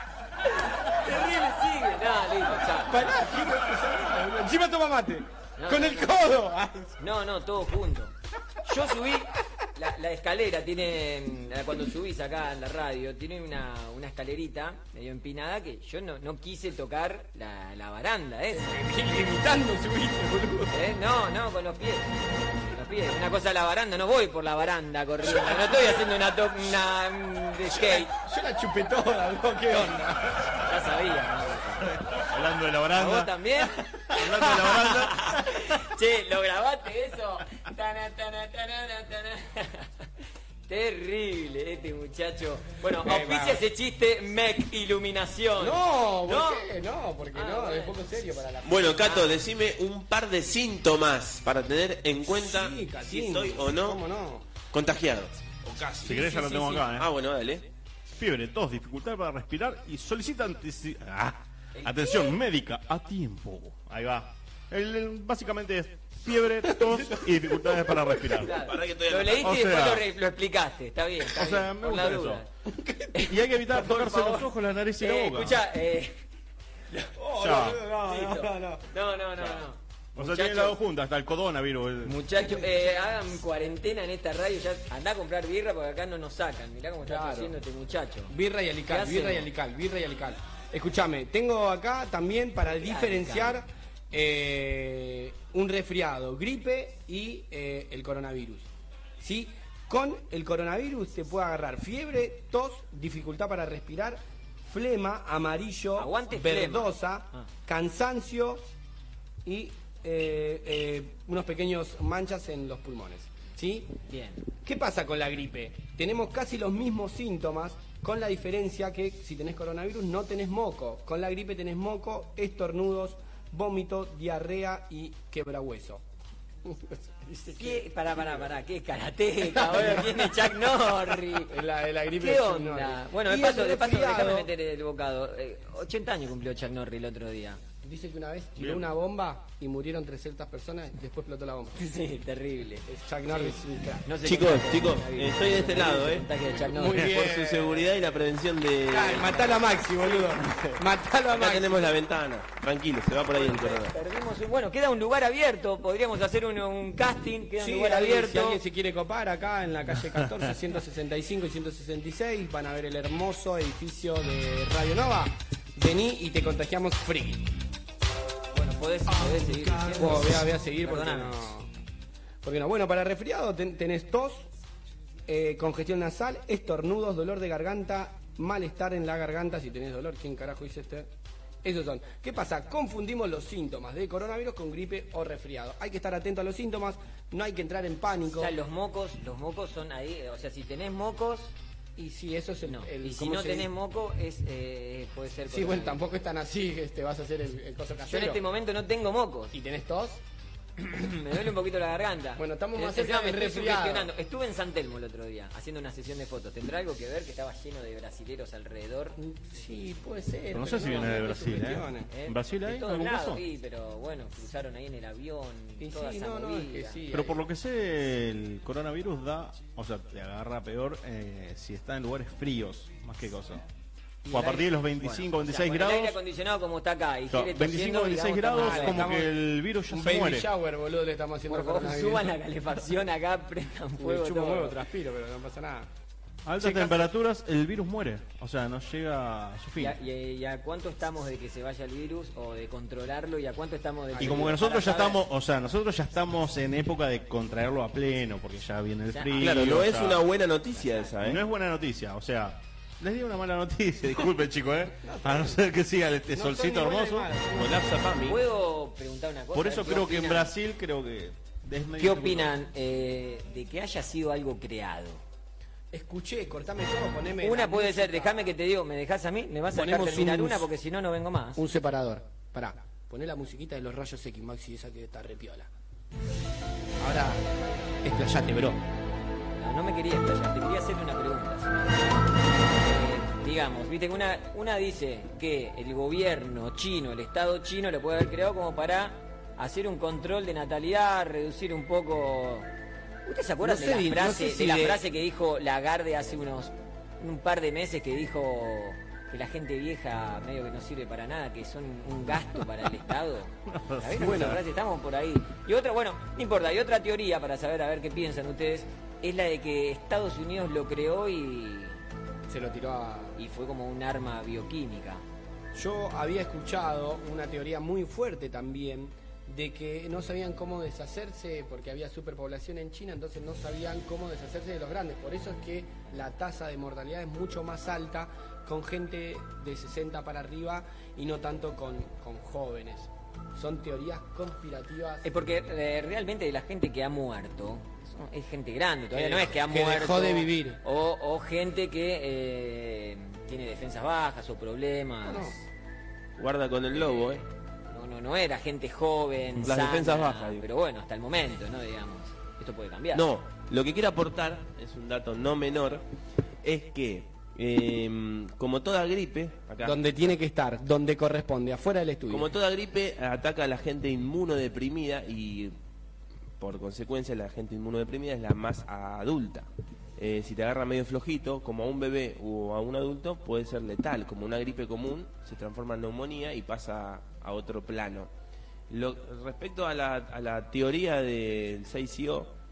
¡Terrible sigue! No, listo, ya. Pará, ¿qué- encima toma mate. No, Con no, el no. codo. Ay, No, no, todo junto. Yo subí la, la escalera, tiene mm, cuando subís acá en la radio, tiene una, una escalerita medio empinada que yo no, no quise tocar la, la baranda esa. Imitando subiste, boludo. ¿eh? No, no, con los pies. Con los pies. Una cosa la baranda, no voy por la baranda corriendo. No estoy haciendo una, to- una mm, de skate. Yo la chupé toda, boludo, qué onda. Ya sabía. Hablando de la ¿no? ¿A vos baranda. también? Hablando de la baranda. Che, ¿lo grabaste eso? Tana, tana, tana, tana. Terrible este muchacho. Bueno, Eh, va. auspicia ese chiste MEC Iluminación. No, ¿por No. qué? No, porque Ah, no, es bueno. poco serio para la Bueno, Cato, decime un par de síntomas para tener en cuenta Sí, si Catín, estoy o ¿Cómo no no? contagiado. O casi. Si querés, ya lo tengo acá, ¿eh? Ah, bueno, dale. Fiebre, tos, dificultad para respirar y solicita antici- ah, atención médica a tiempo. Ahí va. El- el- básicamente es fiebre, tos y dificultades para respirar. Pará que estoy Lo anotando. leíste O y después sea- lo, re- lo explicaste. Está bien. Está O sea, bien, me por la gusta duda. Y hay que evitar Por tocarse favor. los ojos, la nariz y la Eh, boca. Escucha, eh, Oh, Ya. no, no, listo. no, no. No, no, no, no. O sea, tiene Muchachos. las dos juntas, hasta el coronavirus. el- Muchachos, eh, hagan cuarentena en esta radio. Ya andá a comprar birra porque acá no nos sacan. Mirá cómo está Claro. haciendo este muchacho. Birra y ¿Qué alical, hacemos? birra y alical, birra y alical. Escúchame, tengo acá también para diferenciar eh, un resfriado, gripe y eh, el coronavirus. ¿Sí? Con el coronavirus te puede agarrar fiebre, tos, dificultad para respirar, flema, amarillo, Aguante flema. verdosa, Ah. cansancio y eh, eh, unos pequeños manchas en los pulmones. ¿Sí? Bien. ¿Qué pasa con la gripe? Tenemos casi los mismos síntomas, con la diferencia que si tenés coronavirus no tenés moco. Con la gripe tenés moco, estornudos, vómito, diarrea y quebrahueso. ¿Qué? Pará, pará, pará, ¿qué karateca? boludo? ¿Quién es Chuck Norris? Es la- es la gripe de ¿Qué Chuck onda? Norris. Bueno, de Y paso, el de paso, resfriado- déjame meter el bocado. Eh, 80 años cumplió Chuck Norris el otro día. Dice que una vez tiró Bien. una bomba y murieron 300 personas, después explotó la bomba. Sí, terrible. Es Chuck Norris, un crack. No sé Chicos, qué- chicos, qué- eh, estoy de este lado, ¿eh? Ataque de Chuck Norris. Muy bien. Por su seguridad y la prevención de. Ay, matalo a Maxi, boludo. Matalo a Acá Maxi. tenemos la ventana. Tranquilo, se va por ahí el corona. Perdimos un- bueno, queda un lugar abierto. Podríamos hacer un, un casting. Queda Sí, un lugar alguien- abierto. Si alguien se quiere copar acá en la calle 14, 165 y 166, van a ver el hermoso edificio de Radio Nova. Vení y te contagiamos free. Bueno, podés, podés seguir. diciendo. Vos, Oh, voy, a, voy a seguir porque Perdóname. no, porque no. Bueno, para resfriado ten- tenés tos, eh, congestión nasal, estornudos, dolor de garganta, malestar en la garganta. Si tenés dolor, ¿quién carajo dice este? Esos son. ¿Qué pasa? Confundimos los síntomas de coronavirus con gripe o resfriado. Hay que estar atento a los síntomas, no hay que entrar en pánico. O sea, los mocos, los mocos son ahí. O sea, si tenés mocos, Y si eso es el. no. el- y si ¿cómo no se tenés dice? moco, es, eh, puede ser. Sí, bueno, coronavirus. tampoco es tan así, este, vas a hacer el, el coso Yo en casero. este momento no tengo mocos. ¿Y tenés tos? Me duele un poquito la garganta. Bueno, estamos más Encima cerca me del estoy resfriado. sugestionando. Estuve en San Telmo el otro día haciendo una sesión de fotos. ¿Tendrá algo que ver que estaba lleno de brasileros alrededor? Sí, puede ser. Pero no sé pero si viene de te Brasil, sugestiones. ¿eh? ¿En Brasil De hay todos algún lados, caso? Sí, pero bueno, cruzaron ahí en el avión. Y toda sí, esa no, no, es que movida. sí. Pero hay- por lo que sé, el coronavirus da, o sea, te agarra peor eh, si está en lugares fríos, más que cosa. o a partir de los 25, O sea, 26 con el aire grados. acondicionado como está acá. Y claro, gire 25, tosiendo, 26 digamos, grados, está mal. como estamos- que el virus ya Un se baby muere. shower, boludo, le estamos haciendo Por favor, coronavirus. suban la calefacción acá, prendan Me fuego chupa un huevo, todo. transpiro, pero no pasa nada. A altas Checa- temperaturas, el virus muere. O sea, no llega a su ¿Y fin. a, y a- y a cuánto estamos de que se vaya el virus o de controlarlo? ¿Y a cuánto estamos de Y como que para nosotros ya saber? estamos, o sea, nosotros ya estamos en época de contraerlo a pleno, porque ya viene el Ya. frío. Claro, no o es sea, una buena noticia esa, No ¿eh? es buena noticia, o sea, les di una mala noticia, disculpen chicos, ¿eh? A no ser que siga este No son solcito ni buena hermoso. ni mala. Colapsa Pami. ¿Puedo preguntar una cosa? Por eso ¿Qué creo que en opinan? Brasil creo que... es medio ¿Qué seguro. opinan eh, de que haya sido algo creado? Escuché, cortame todo, poneme. Una la puede ser, música. déjame que te digo, ¿me dejas a mí? ¿Me vas a dejar Ponemos terminar un- una? Porque si no, no vengo más. Un separador. Pará. Poné la musiquita de los rayos X, Maxi, esa que está repiola. Ahora, explayate, bro. No, no me quería explayar, te quería hacer una pregunta. Eh, digamos, viste que una, una dice que el gobierno chino, el Estado chino, lo puede haber creado como para hacer un control de natalidad, reducir un poco... ¿Usted se acuerda No de, sé, la no frase, sé si de la de- frase que dijo Lagarde hace unos un par de meses que dijo que la gente vieja medio que no sirve para nada, que son un gasto para el Estado? ¿La vieron esa frase? Estamos por ahí. Y otra, bueno, no importa, y otra teoría para saber a ver qué piensan ustedes, es la de que Estados Unidos lo creó y, Se lo tiró a. y fue como un arma bioquímica. Yo había escuchado una teoría muy fuerte también de que no sabían cómo deshacerse porque había superpoblación en China, entonces no sabían cómo deshacerse de los grandes. Por eso es que la tasa de mortalidad es mucho más alta con gente de 60 para arriba y no tanto con, con jóvenes. Son teorías conspirativas. Es porque eh, realmente de la gente que ha muerto, son- es gente grande, todavía Que no es dejó- que ha que muerto. dejó de vivir. O, o gente que eh, tiene defensas bajas o problemas. Eh, No, Guarda con el lobo, ¿eh? No, no, no era gente joven, Las sana, defensas bajas, digo. Pero bueno, hasta el momento, ¿no? Digamos, esto puede cambiar. No, lo que quiero aportar, es un dato no menor, es que, eh, como toda gripe, acá, Donde tiene que estar, donde corresponde, afuera del estudio. como toda gripe, ataca a la gente inmunodeprimida y, por consecuencia, la gente inmunodeprimida es la más adulta. Eh, si te agarra medio flojito, como a un bebé o a un adulto, puede ser letal. Como una gripe común, se transforma en neumonía y pasa a otro plano. Lo- respecto a la, a la teoría del 6CO,